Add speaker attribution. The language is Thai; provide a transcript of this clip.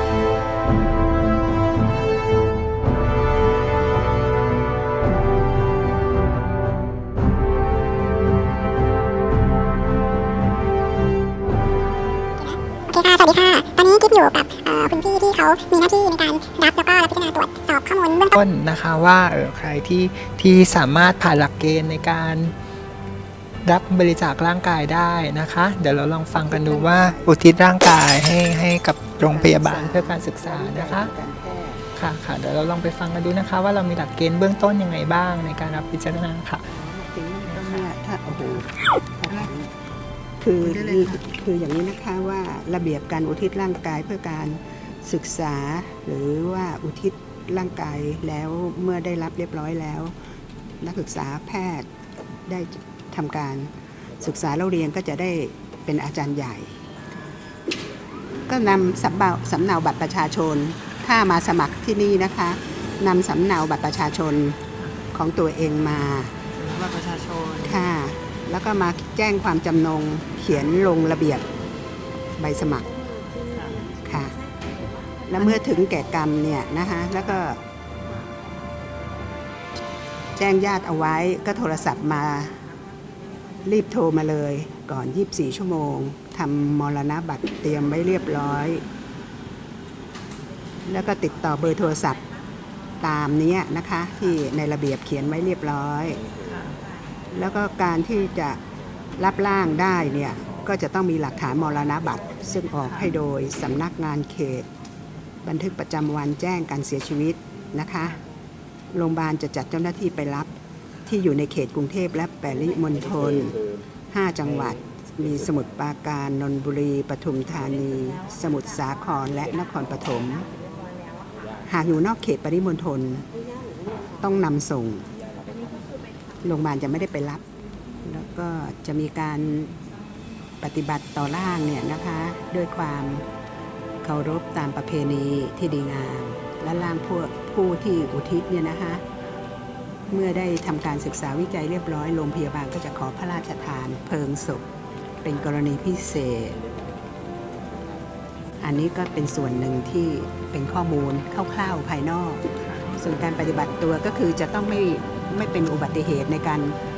Speaker 1: โอเคค่ะสวัสดีค่ะ อนนี้กิ๊บอยู่กับเอ่อคุณพี่ที่เขามีหน้าที่ในการรับแล้วก็รับพิจารณาตรวจสอบข้อมูลเบื้องต้น
Speaker 2: ต้นนะคะว่าเออใครที่ที่สามารถผ่านหลักเกณฑ์ในการรับบริจาคร่างกายได้นะคะ เดี๋ยวเราลองฟังกันดูว่าอุทิศร่างกายให้ให้กับโรงพยาบาลเพื่อการศึกษานะคะค่ะค่ะเดี๋ยวเราลองไปฟังกันดูนะคะ ว่าเรามีหลักเกณฑ์เบื้องต้นยังไงบ้างในการรับพิจารณาค่ะ
Speaker 3: คือคืออย่างนี้นะคะว่าระเบียบการอุทิศร่างกายเพื่อการศึกษา หรือว่าอุทิศร่างกายแล้วเมื่อได้รับเรียบร้อยแล้ว นักศึกษาแพทย์ได้ทำการศึกษาเราเรียนก็จะได้เป็นอาจารย์ใหญ่ ก็นำสำเนาสำเนาบัตรประชาชน ถ้ามาสมัครที่นี่นะคะนำสำเนาบัตรประชาชนของตัวเองมา
Speaker 2: ว่าประชาชน
Speaker 3: แล้วก็มาแจ้งความจำนงเขียนลงระเบียบใบสมัครค่ะ แล้วเมื่อถึงแก่กรรมเนี่ยนะคะแล้วก็ แจ้งญาติเอาไว้ก็โทรศัพท์มารีบโทรมาเลยก่อน 24 ชั่วโมงทำมรณบัตรเตรียมไว้เรียบร้อย แล้วก็ติดต่อเบอร์โทรศัพท์ตามนี้นะคะ ที่ในระเบียบเขียนไว้เรียบร้อย แล้วก็การที่จะรับร่างได้เนี่ยก็จะต้องมีหลักฐานมรณบัตร ซึ่งออกให้โดยสำนักงานเขต บันทึกประจำวันแจ้งการเสียชีวิตนะคะโรงพยาบาลจะจัดเจ้าหน้าที่ไปรับที่อยู่ในเขตกรุงเทพและปริมณฑล5 จังหวัดมีสมุทรปราการนนทบุรีปทุมธานี สมุทรสาครและนครปฐม หากอยู่นอกเขตปริมณฑลต้องนำส่ง โรงพยาบาลจะไม่ได้ไปรับ แล้วก็จะมีการปฏิบัติต่อร่างเนี่ยนะคะ ด้วยความเคารพตามประเพณีที่ดีงาม และร่างพวกผู้ที่อุทิศเนี่ยนะคะ เมื่อได้ทำการศึกษาวิจัยเรียบร้อยโรงพยาบาลก็จะขอพระราชทานเพลิงศพเป็นกรณีพิเศษ อันนี้ก็เป็นส่วนหนึ่งที่เป็นข้อมูลคร่าวๆภายนอก ส่วนการปฏิบัติตัวก็คือจะต้องไม่ ไม่เป็นอุบัติเหตุในการ